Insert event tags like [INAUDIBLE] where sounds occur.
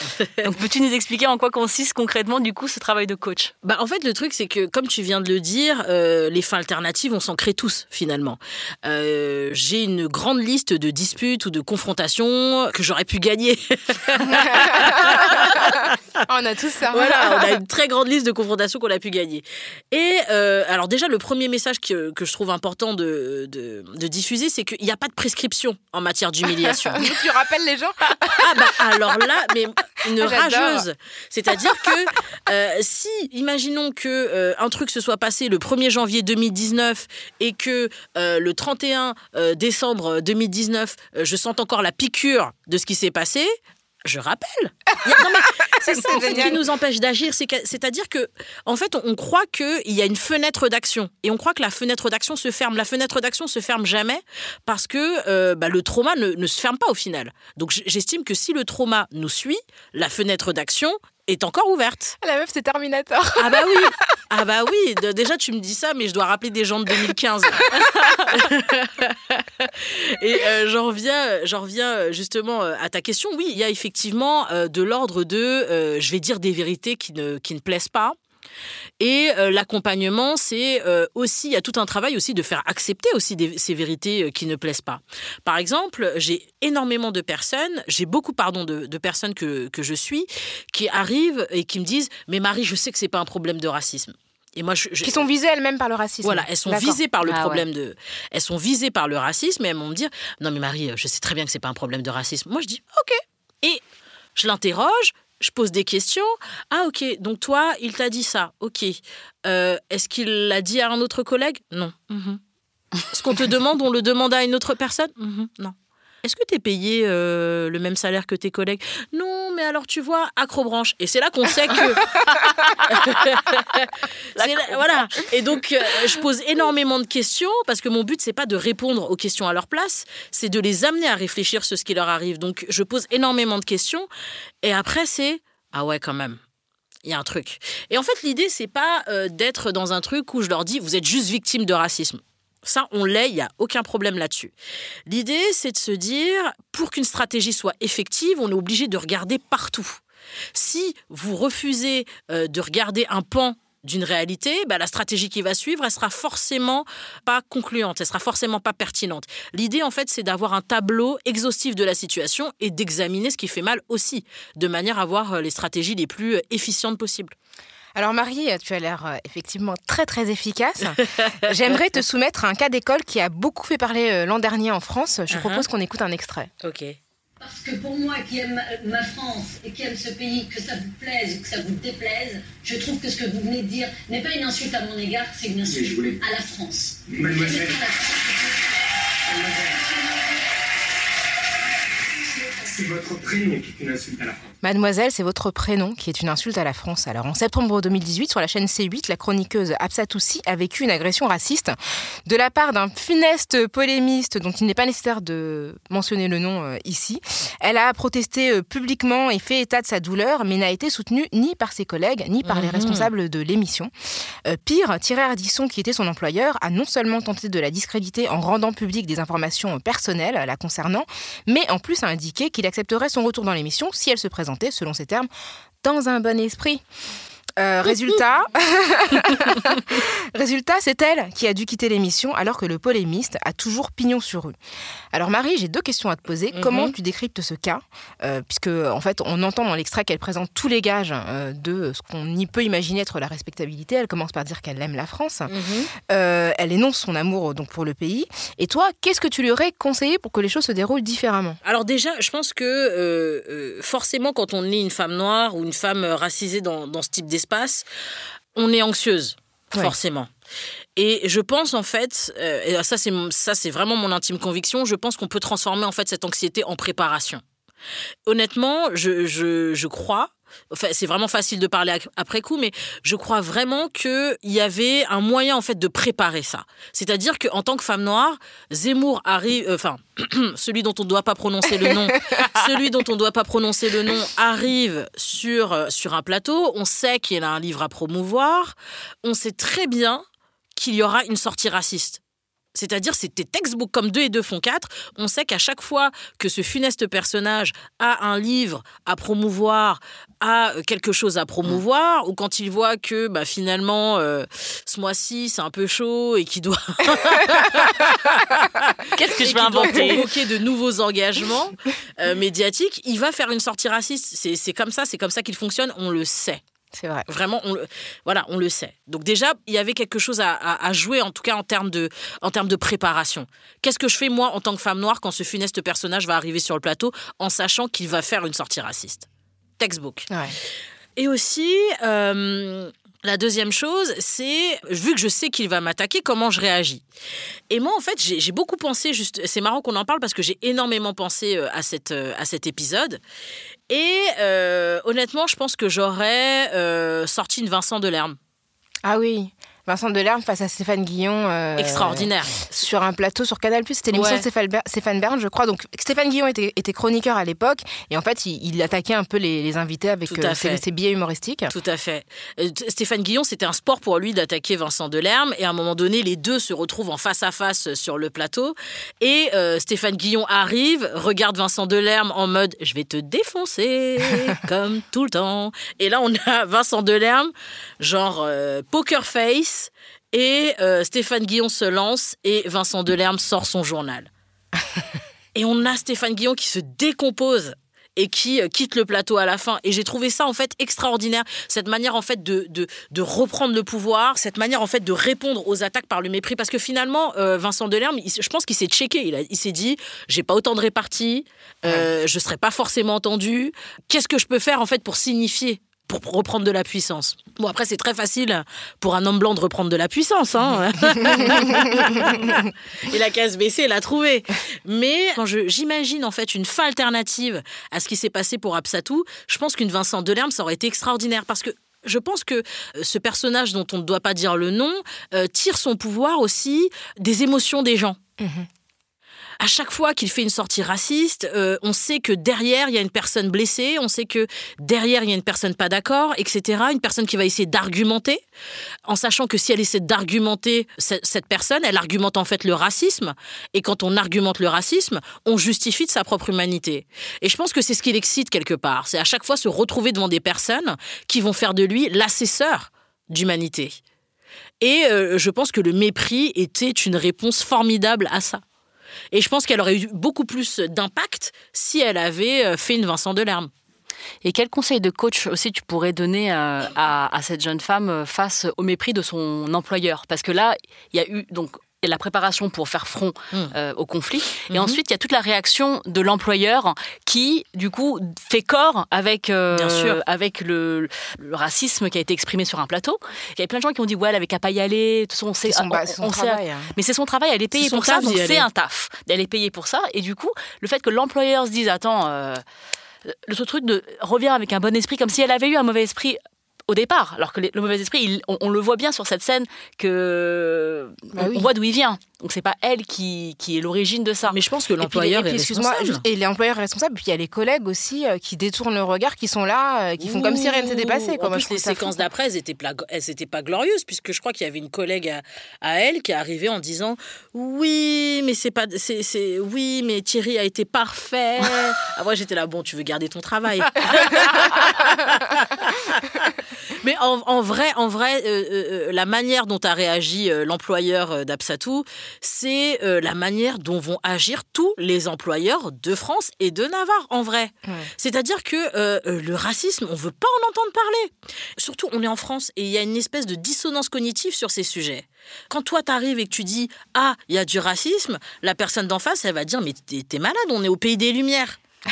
[LAUGHS] Donc peux-tu nous expliquer en quoi consiste concrètement du coup ce travail de coach? Bah en fait le truc c'est que comme tu viens de le dire, euh, les fins alternatives on s'en crée tous finalement. J'ai une grande liste de disputes ou de confrontations que j'aurais pu gagner. [LAUGHS] on a tous ça. Voilà, on a une très grande liste de confrontations qu'on a pu gagner. Et euh, alors déjà, le premier message que, que je trouve important de, de, de diffuser, c'est qu'il n'y a pas de prescription en matière d'humiliation. [LAUGHS] tu rappelles les gens Ah bah alors là, mais une [LAUGHS] rageuse. C'est-à-dire que euh, si, imaginons que euh, un truc se soit passé le 1er janvier 2019 et que euh, le 31 euh, décembre 2019, euh, je sente encore la piqûre de ce qui s'est passé, je rappelle. Non, mais c'est [LAUGHS] ça en fait qui nous empêche d'agir. C'est-à-dire que, en fait, on, croit qu'il y a une fenêtre d'action et on croit que la fenêtre d'action se ferme. La fenêtre d'action se ferme jamais parce que euh, bah, le trauma ne, ne se ferme pas au final. Donc j'estime que si le trauma nous suit, la fenêtre d'action est encore ouverte. La meuf, c'est Terminator. Ah bah oui, [LAUGHS] ah bah oui. De- déjà tu me dis ça, mais je dois rappeler des gens de 2015. [LAUGHS] Et euh, j'en reviens, j'en reviens euh, justement euh, à ta question. Oui, il y a effectivement euh, de l'ordre de, euh, je vais dire des vérités qui ne, qui ne plaisent pas. Et euh, l'accompagnement, c'est euh, aussi, il y a tout un travail aussi de faire accepter aussi des- ces vérités euh, qui ne plaisent pas. Par exemple, j'ai énormément de personnes, j'ai beaucoup, pardon, de, de personnes que, que je suis, qui arrivent et qui me disent, mais Marie, je sais que c'est pas un problème de racisme. Et moi, je, je- Qui sont visées elles-mêmes par le racisme. voilà, elles sont visées par le Ah ouais. problème de, elles sont visées par le racisme et elles vont me dire, non mais Marie, je sais très bien que c'est pas un problème de racisme. Moi je dis, ok. Et je l'interroge, je pose des questions. Ah ok, donc toi, il t'a dit ça, ok. Euh, Est-ce qu'il l'a dit à un autre collègue? Non. Mhm. Ce qu'on te [LAUGHS] demande, on le demande à une autre personne? Mhm. Non. Est-ce que tu es payé euh, le même salaire que tes collègues? Non, mais alors tu vois, acrobranche. Et c'est là qu'on sait que. [LAUGHS] Là- voilà. Et donc, euh, je pose énormément de questions parce que mon but, c'est pas de répondre aux questions à leur place, c'est de les amener à réfléchir sur ce qui leur arrive. Donc, je pose énormément de questions. Et après, c'est Ah ouais, quand même. Il y a un truc. Et en fait, l'idée, c'est pas euh, d'être dans un truc où je leur dis Vous êtes juste victime de racisme. Ça, on l'est, il n'y a aucun problème là-dessus. L'idée, c'est de se dire, pour qu'une stratégie soit effective, on est obligé de regarder partout. Si vous refusez euh, de regarder un pan d'une réalité, bah, la stratégie qui va suivre, elle sera forcément pas concluante, elle sera forcément pas pertinente. L'idée, en fait, c'est d'avoir un tableau exhaustif de la situation et d'examiner ce qui fait mal aussi, de manière à avoir euh, les stratégies les plus euh, efficientes possibles. Alors Marie, tu as l'air euh, effectivement très très efficace. [LAUGHS] J'aimerais te soumettre à un cas d'école qui a beaucoup fait parler euh, l'an dernier en France. Je Uh-huh. propose qu'on écoute un extrait. Ok. Parce que pour moi qui aime ma, ma France et qui aime ce pays, que ça vous plaise ou que ça vous déplaise, je trouve que ce que vous venez de dire n'est pas une insulte à mon égard, c'est une insulte je voulais- à la France. Mademoiselle. Je défends la France. C'est votre prénom qui est une insulte à la France. Mademoiselle, c'est votre prénom qui est une insulte à la France. Alors en septembre 2018, sur la chaîne C8, la chroniqueuse Absatoussi a vécu une agression raciste de la part d'un funeste polémiste dont il n'est pas nécessaire de mentionner le nom euh, ici. Elle a protesté euh, publiquement et fait état de sa douleur, mais n'a été soutenue ni par ses collègues, ni par les responsables de l'émission. Euh, pire, Thierry Ardisson, qui était son employeur, a non seulement tenté de la discréditer en rendant public des informations personnelles la concernant, mais en plus a indiqué qu'il accepterait son retour dans l'émission si elle se présentait, selon ses termes, dans un bon esprit. Euh, [LAUGHS] résultat, [LAUGHS] résultat, c'est elle qui a dû quitter l'émission alors que le polémiste a toujours pignon sur rue. Alors Marie, j'ai deux questions à te poser. Comment tu décryptes ce cas? Euh, Puisque en fait, on entend dans l'extrait qu'elle présente tous les gages euh, de ce qu'on y peut imaginer être la respectabilité. Elle commence par dire qu'elle aime la France. Euh, elle énonce son amour donc pour le pays. Et toi, qu'est-ce que tu lui aurais conseillé pour que les choses se déroulent différemment? Alors déjà, je pense que forcément, quand on est une femme noire ou une femme racisée dans, dans ce type on est anxieuse, Ouais. forcément. Et je pense en fait, euh, et ça c'est ça c'est vraiment mon intime conviction, je pense qu'on peut transformer en fait cette anxiété en préparation. Honnêtement, je, je, je crois. Enfin, c'est vraiment facile de parler après coup, mais je crois vraiment qu'il y avait un moyen en fait de préparer ça. C'est-à-dire qu'en tant que femme noire, Zemmour arrive, euh, enfin, [CLEARS THROAT] celui dont on ne doit pas prononcer le nom, [LAUGHS] celui dont on ne doit pas prononcer le nom arrive sur, euh, sur un plateau. On sait qu'il a un livre à promouvoir. On sait très bien qu'il y aura une sortie raciste. C'est-à-dire, c'était textbook comme 2 et 2 font 4. On sait qu'à chaque fois que ce funeste personnage a un livre à promouvoir, a euh, quelque chose à promouvoir, ou quand il voit que bah, finalement, euh, ce mois-ci, c'est un peu chaud et qu'il doit. [LAUGHS] Qu'est-ce que et je vais inventer provoquer de nouveaux engagements euh, médiatiques, il va faire une sortie raciste. C'est c'est comme ça, c'est comme ça qu'il fonctionne, on le sait. C'est vrai. Vraiment, on le, voilà, on le sait. Donc déjà, il y avait quelque chose à, à- à jouer, en tout cas en termes de, en termes de préparation. Qu'est-ce que je fais moi en tant que femme noire quand ce funeste personnage va arriver sur le plateau en sachant qu'il va faire une sortie raciste? Textbook. Ouais. Et aussi, euh, la deuxième chose, c'est, vu que je sais qu'il va m'attaquer, comment je réagis. Et moi, en fait, j'ai beaucoup pensé, juste, c'est marrant qu'on en parle parce que j'ai énormément pensé euh, à, cette, euh, à cet épisode. Et euh, honnêtement, je pense que j'aurais euh, sorti une Vincent Delerme. Ah oui. Vincent Delerme face à Stéphane Guillon. euh, Extraordinaire. Sur un plateau sur Canal+, c'était l'émission Ouais. de Stéphane, Ber- Stéphane Bern, je crois. Donc Stéphane Guillon était, était chroniqueur à l'époque et en fait, il, il attaquait un peu les, les invités avec euh, ses, ses billets humoristiques. Tout à fait. Euh, Stéphane Guillon, c'était un sport pour lui d'attaquer Vincent Delerme. Et à un moment donné, les deux se retrouvent en face à face sur le plateau. Et Stéphane Guillon arrive, regarde Vincent Delerme en mode Je vais te défoncer, [LAUGHS] comme tout le temps. Et là, on a Vincent Delerme, genre poker face. Et euh, Stéphane Guillon se lance et Vincent Delerme sort son journal. [LAUGHS] Et on a Stéphane Guillon qui se décompose et qui euh, quitte le plateau à la fin. Et j'ai trouvé ça en fait extraordinaire, cette manière en fait de, de, de reprendre le pouvoir, cette manière en fait de répondre aux attaques par le mépris. Parce que finalement, euh, Vincent Delerme, il- je pense qu'il s'est checké. Il, a- il s'est dit, j'ai pas autant de répartie, euh, je serai pas forcément entendu. Qu'est-ce que je peux faire en fait pour signifier pour reprendre de la puissance. Bon, après, c'est très facile pour un homme blanc de reprendre de la puissance. Hein. [LAUGHS] il a qu'à se baisser, il l'a trouvé. Mais quand je- j'imagine en fait une fin alternative à ce qui s'est passé pour Absatou, je pense qu'une Vincent Delerme, ça aurait été extraordinaire parce que je pense que euh, ce personnage dont on ne doit pas dire le nom euh, tire son pouvoir aussi des émotions des gens. À chaque fois qu'il fait une sortie raciste, euh, on sait que derrière, il y a une personne blessée, on sait que derrière, il y a une personne pas d'accord, etc. Une personne qui va essayer d'argumenter, en sachant que si elle essaie d'argumenter ce- cette personne, elle argumente en fait le racisme. Et quand on argumente le racisme, on justifie de sa propre humanité. Et je pense que c'est ce qui l'excite quelque part. C'est à chaque fois se retrouver devant des personnes qui vont faire de lui l'assesseur d'humanité. Et euh, je pense que le mépris était une réponse formidable à ça. Et je pense qu'elle aurait eu beaucoup plus d'impact si elle avait euh, fait une Vincent Delerme. Et quel conseil de coach aussi tu pourrais donner euh, à, à cette jeune femme euh, face au mépris de son employeur? Parce que là, il y a eu donc la préparation pour faire front Mm. euh, au conflit. Et Mhm. ensuite, il y a toute la réaction de l'employeur qui, du coup, fait corps avec, euh, Bien sûr. avec le, le racisme qui a été exprimé sur un plateau. Il y avait plein de gens qui ont dit Ouais, elle avait qu'à pas y aller. De toute façon, on sait. Son, on- sait- travail. hein. mais c'est son travail, elle est payée pour ça, donc c'est un taf. Elle est payée pour ça, et du coup, le fait que l'employeur se dise, attends, euh, le ce truc de revient avec un bon esprit, comme si elle avait eu un mauvais esprit au départ, alors que le mauvais esprit, il- on, on le voit bien sur cette scène que Bah on- oui. on voit d'où il vient. Donc c'est pas elle qui, qui est l'origine de ça. Mais je pense que l'employeur est excuse-moi, responsable. et l'employeur est responsable. Puis il y a les collègues aussi euh, qui détournent le regard, qui sont là, euh, qui font comme si rien ne s'était passé. Quoi. En Moi, je plus, les séquences d'après, elles étaient, pla- elles étaient pas glorieuses, puisque je crois qu'il y avait une collègue à, à elle qui est arrivée en disant Oui, mais c'est pas. c'est c'est- oui, mais Thierry a été parfait. ah, moi, j'étais là, bon, tu veux garder ton travail. [LAUGHS] mais en, en vrai, en vrai euh, euh, euh, la manière dont a réagi euh, l'employeur d'Absatou, c'est la manière dont vont agir tous les employeurs de France et de Navarre, en vrai. C'est-à-dire que le racisme, on veut pas en entendre parler. Surtout, on est en France et il y a une espèce de dissonance cognitive sur ces sujets. Quand toi, t'arrives et que tu dis « Ah, il y a du racisme », la personne d'en face, elle va dire « Mais t'es malade, on est au pays des Lumières ».